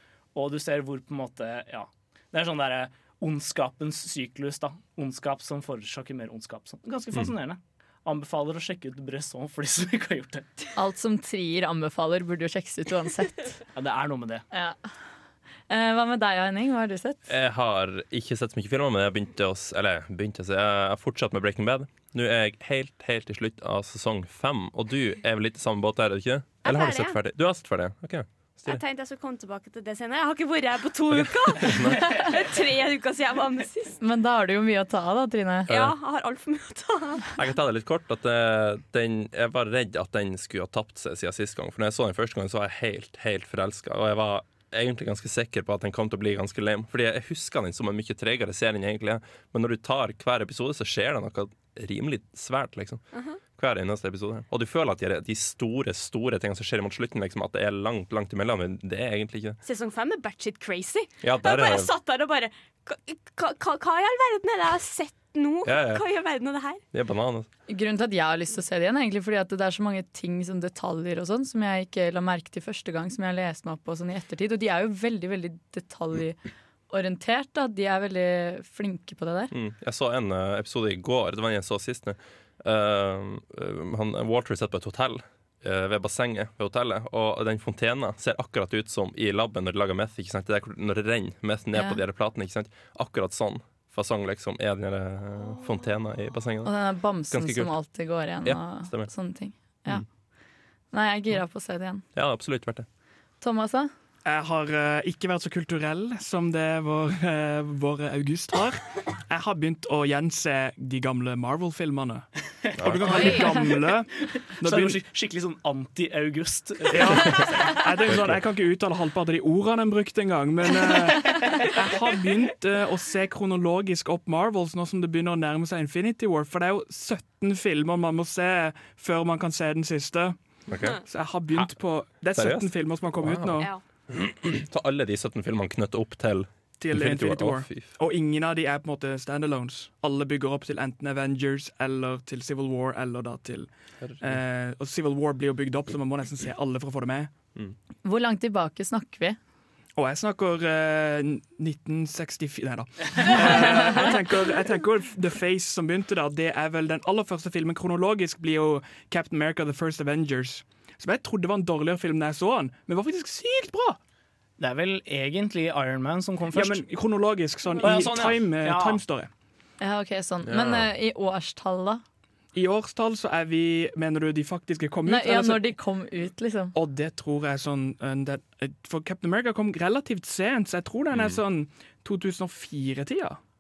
Og du ser hvor på en måte Ja. Det er sånn derre ondskapens syklus, da. Ondskap som forårsaker mer ondskap. Sånn. Ganske fascinerende. Anbefaler å sjekke ut Bresson for de som ikke har gjort det. Alt som Trier anbefaler, burde jo sjekkes ut uansett. Ja, det er noe med det. Ja. Eh, hva med deg, Henning? Hva har du sett? Jeg har ikke sett så mye filmer, men jeg begynte å, eller, begynte å se. Jeg har fortsatt med Breaking Bad. Nå er jeg helt, helt til slutt av sesong fem, og du er vel litt i samme båt der, er du ikke? er Eller har du sett ferdig? Du har sett ferdig, ok. Jeg tenkte jeg skulle komme tilbake til det senere. Jeg har ikke vært her på to uker. Det er tre uker siden jeg var med sist. Men da har du jo mye å ta av, da, Trine. Ja, jeg har altfor mye å ta av. Jeg kan ta det litt kort. At eh, den, jeg var redd at den skulle ha tapt seg siden sist gang. For når jeg så den første gang, så var jeg helt, helt forelska. Og jeg var egentlig ganske sikker på at den kom til å bli ganske lame. Fordi jeg husker den som en mye tregere serie enn egentlig er. Men når du tar hver episode, så skjer det noe rimelig svært, liksom. Hver eneste episode. Og du føler at de, de store, store tingene som skjer mot slutten, liksom, at det er langt, langt imellom. Men det er egentlig ikke det. Sesong fem er batshit crazy. Ja, Jeg bare er satt der og bare Hva, i all verden er det jeg har sett nå? Ja, ja. Hva i all verden er det her? det er bananer. Grunnen til at jeg har lyst til å se det igjen, er egentlig fordi at det er så mange ting, som detaljer og sånn, som jeg ikke la merke til første gang, som jeg har lest meg opp på sånn i ettertid. Og de er jo veldig, veldig detaljorientert. Da. De er veldig flinke på det der. Mm. Jeg så en eh, episode i går, det var en jeg så sist. Uh, han, Walter sitter på et hotell eh, ved bassenget ved hotellet, og den fontena ser akkurat ut som i laben når de lager meth. Ikke sant? Det er når det renner meth ned Ja. på de her platene. Ikke sant? Akkurat sånn fasong liksom er den eh, fontena i bassenget. Og den der bamsen som alltid går igjen, Ja, og sånne ting. Ja. Mm. Nei, jeg er gira på å se det igjen. Ja, absolutt verdt det. Thomas, da? Jeg har eh, ikke vært så kulturell som det vår, eh, vår August har. Jeg har begynt å gjense de gamle Marvel-filmene. Og du kan kalle de gamle. Så det begynner- skik- skikkelig sånn anti-August. Ja. Jeg, sånn, jeg kan ikke uttale halvparten av de ordene en brukte engang, men eh, jeg har begynt å se kronologisk opp Marvels nå som det begynner å nærme seg Infinity War, for det er jo 17 filmer man må se før man kan se den siste. Okay. Så jeg har begynt på Det er 17 Seriøst? filmer som har kommet ut nå. Så alle de 17 filmene knytter opp til til Infinity Infinity War. War. Og ingen av de er på en måte standalones. Alle bygger opp til enten Avengers eller til Civil War eller da til eh, Og Civil War blir jo bygd opp, så man må nesten se alle for å få det med. Hvor langt tilbake snakker vi? Og jeg snakker eh, 1964 Nei da. Eh, jeg, tenker, jeg tenker The Face som begynte da, det er vel den aller første filmen. Kronologisk blir jo Captain America The First Avengers. Som jeg trodde var en dårligere film da jeg så den, men var faktisk sykt bra! Det er vel egentlig Iron Man som kom først. Ja, men kronologisk, sånn Å, ja, i sånn, ja. time, eh, Ja. time story. Ja, ok, sånn. Ja. Men uh, i årstall, da? I årstall så er vi Mener du de faktiske kom ut? Nei, ja, når de kom ut, liksom. Og det tror jeg sånn eh, det, For Captain America kom relativt sent, så jeg tror den er sånn 2004-tida.